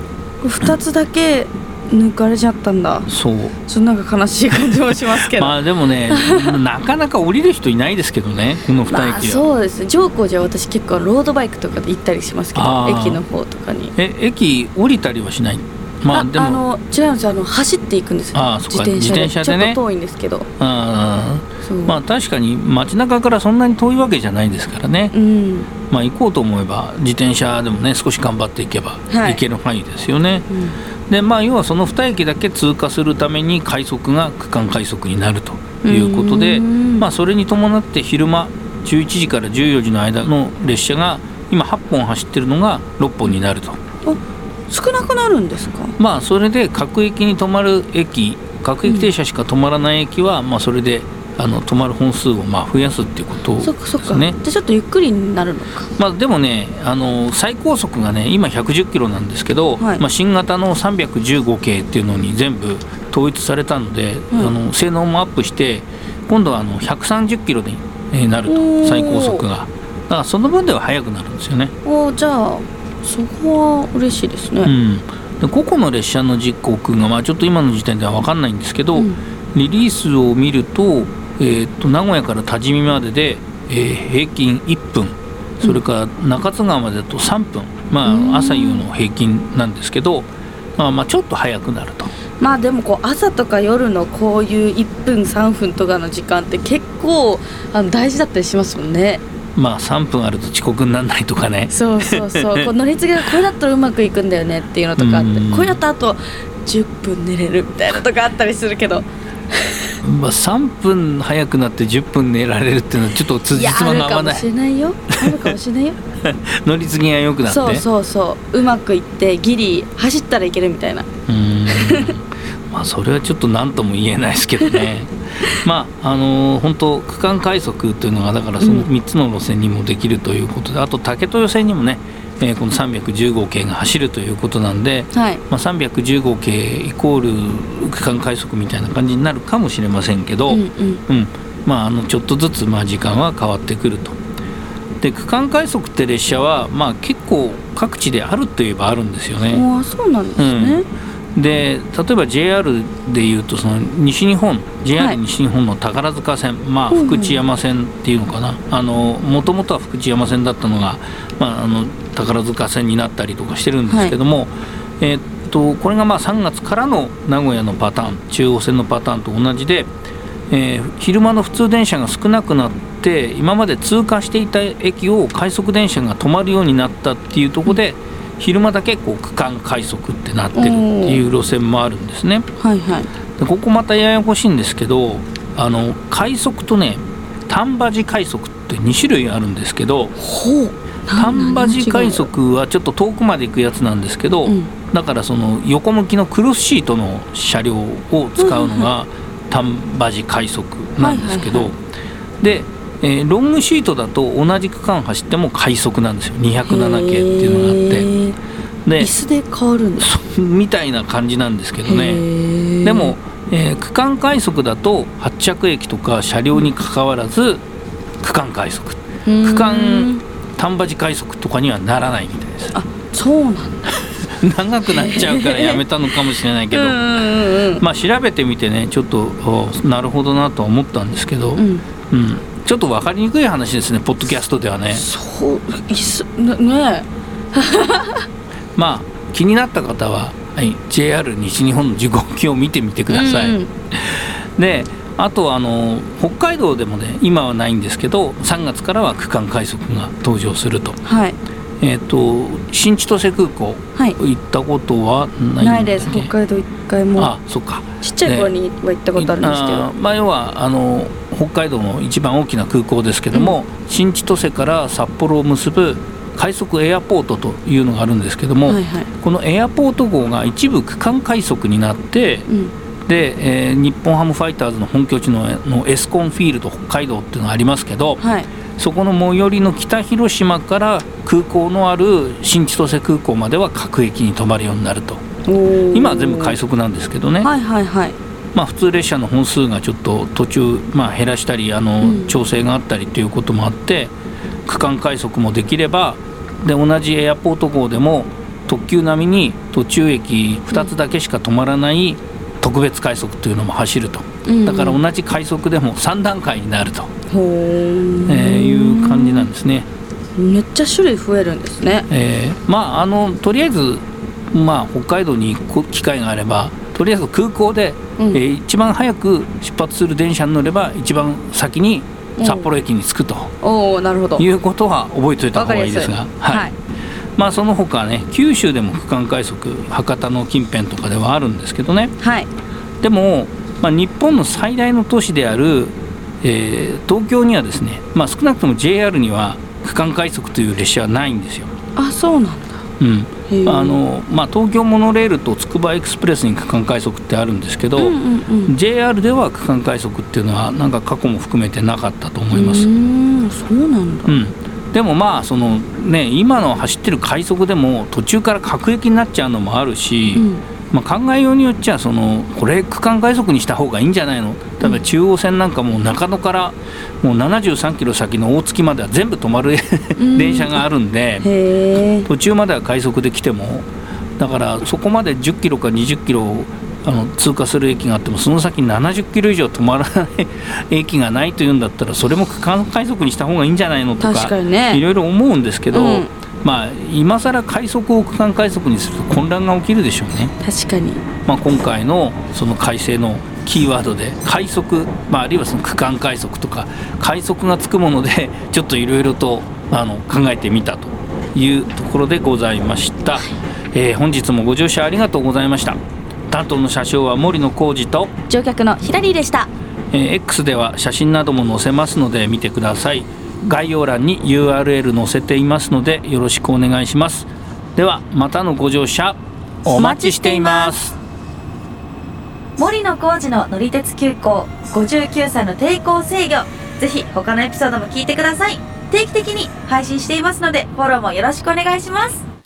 2つだけ抜かれちゃったんだそうちょっとなんか悲しい感じもしますけど、 まあで もねなかなか降りる人いないですけどねこのま2あ駅は。そうですね上皇寺は私結構ロードバイクとかで行ったりしますけどあー駅の方とかにえ駅降りたりはしないまあでもの違うんですよあの走っていくんですよあーそっ自か転車で自転車でねちょっと遠いんですけどうんそう、まあ確かに街中からそんなに遠いわけじゃないですからね、うんまあ、行こうと思えば自転車でもね少し頑張っていけばはい行ける範囲ですよね、うんでまあ要はその2駅だけ通過するために快速が区間快速になるということで、うんまあ、それに伴って昼間11時から14時の間の列車が今8本走ってるのが6本になるとお少なくなるんですかまあそれで各駅に止まる駅各駅停車しか止まらない駅は、まあそれであの止まる本数をまあ増やすっていうことそっかそっでか、すね。じゃあちょっとゆっくりになるのかまあ、でもねあの最高速がね今110キロなんですけど、はいまあ、新型の315系っていうのに全部統一されたので、うんあの性能もアップして今度はあの130キロにえーなるおとー最高速がだからその分では速くなるんですよね、おじゃあそこは嬉しいですね、うん、で個々の列車の時刻が、まあ、ちょっと今の時点では分かんないんですけど、うんリリースを見るとえー、と名古屋から多治見までで、えー平均1分それから中津川までだと3分、まあ、朝夕の平均なんですけど、まあ、まあちょっと早くなると。まあでもこう朝とか夜のこういう1分3分とかの時間って結構あの大事だったりしますもんねまあ3分あると遅刻にならないとかねそうそう そうこう乗り継ぎがこれだったらうまくいくんだよねっていうのとかあってうんこれだとあと10分寝れるみたいなとかあったりするけどまあ、3分早くなって10分寝られるっていうのはちょっとついじやつあまるが合かわもないしれないよあるかもしれ ないよ乗り継ぎが良くなってそうそうそううまくいってギリ走ったらいけるみたいなうーんまあそれはちょっと何とも言えないですけど ねまああのー本当区間快速というのがだからそのうん3つの路線にもできるということであと竹豊線にもね、えーこの315系が走るということなんで、はいまあ、315系イコール区間快速みたいな感じになるかもしれませんけど、うんうんうん、まああのちょっとずつまあ時間は変わってくると。で区間快速って列車はまあ結構各地であるといえばあるんですよね。ああそうなんですね、で例えば JR でいうとその西日本 JR はい西日本の宝塚線、まあうんうん福知山線っていうのかなあのもともとは福知山線だったのが、まあ、あの宝塚線になったりとかしてるんですけども、えーっとこれがまあ3月からの名古屋のパターン中央線のパターンと同じで、えー昼間の普通電車が少なくなって今まで通過していた駅を快速電車が止まるようになったっていうところで、昼間だけこう区間快速ってなってるっていう路線もあるんですね。はいはいでここまたややこしいんですけどあの快速とね丹波寺快速って2種類あるんですけどほう丹波寺快速速はちょっと遠くまで行くやつなんですけど、うんだからその横向きのクロスシートの車両を使うのが丹波寺快速なんですけど、はいはで、えーロングシートだと同じ区間走っても快速なんですよ207系っていうのがあって。で椅子で変わるんですそみたいな感じなんですけどねねでも、えー区間快速だと発着駅とか車両にかかわらず区間快速区区間丹波寺快速とかにはならないみたいですあそうなんだ長くなっちゃうからやめたのかもしれないけどうんうんうんまあ調べてみてねちょっとおなるほどなとは思ったんですけど、ううんんちょっと分かりにくい話ですねポッドキャストではねそう椅子ねねまあ気になった方は、はい、JR 西日本の時刻表を見てみてください、うんうんであとあの北海道でもね今はないんですけど3月からは区間快速が登場すると,、はいえー、と新千歳空港はい行ったことはないんだっけないです北海道一回もあそっかちっちゃい頃には行ったことあるんですけどあーまあ、要はあの北海道の一番大きな空港ですけども、新千歳から札幌を結ぶ快速エアポートというのがあるんですけども、はいはいこのエアポート号が一部区間快速になって、うんで、えー日本ハムファイターズの本拠地ののエスコンフィールド北海道っていうのがありますけどはいそこの最寄りの北広島から空港のある新千歳空港までは各駅に止まるようになると今は全部快速速なんですけどね、はいはいはいまあ、普通列車の本数がちょっと途中、まあ、減らしたりあの、うん調整があったりということもあって区間快速もできればで同じエアポート号でも特急並みに途中駅2つだけしか止まらない特別快速というのも走ると。うんだから同じ快速でも3段階になると、ほーえーいう感じなんですね。めっちゃ種類増えるんですねえーまああのとりあえず、まあ、北海道に行く機会があればとりあえず空港で、うんえー一番早く出発する電車に乗れば一番先に札幌駅に着くとおおなるほどいうことは覚えておいたわか方りやがいいすいですが、はいまあ、その他ね九州でも区間快速博多の近辺とかではあるんですけどねはいでも、まあ、日本の最大の都市である、えー東京にはですね、まあ、少なくとも JR には区間快速という列車はないんですよ。あそうなんだうんへーあのまあ、東京モノレールとつくばエクスプレスに区間快速ってあるんですけど、うんうんうん JR では区間快速っていうのはなんか過去も含めてなかったと思いまうす。ーんそうなんだうんでもまあその、ね、今の走ってる快速でも途中から各駅になっちゃうのもあるし、うんまあ、考えようによっちゃそのこれ区間快速にした方がいいんじゃないの例えば中央線なんかもう中野からもう73キロ先の大月までは全部止まるん 電車があるんでへえ途中までは快速で来てもだからそこまで10キロか20キロあの通過する駅があってもその先70キロ以上止まらない 駅がないというんだったらそれも区間快速にした方がいいんじゃないのとか確かにねいろいろ思うんですけど、うんまあ今更快速を区間快速にすると混乱が起きるでしょうね。確かにまあ、今回のその改正のキーワードで快速、まあ、あるいはその区間快速とか快速がつくもので ちょっといろいろとあの考えてみたというところでございました、えー本日もご乗車ありがとうございました担当の車掌は森野浩二と、乗客のヒラリーでしたえー X では写真なども載せますので見てください概要欄に URL 載せていますのでよろしくお願いしますではまたのご乗車お待ちしています森野浩二の乗り鉄急行59歳の抵抗制御ぜひ他のエピソードも聞いてください定期的に配信していますのでフォローもよろしくお願いします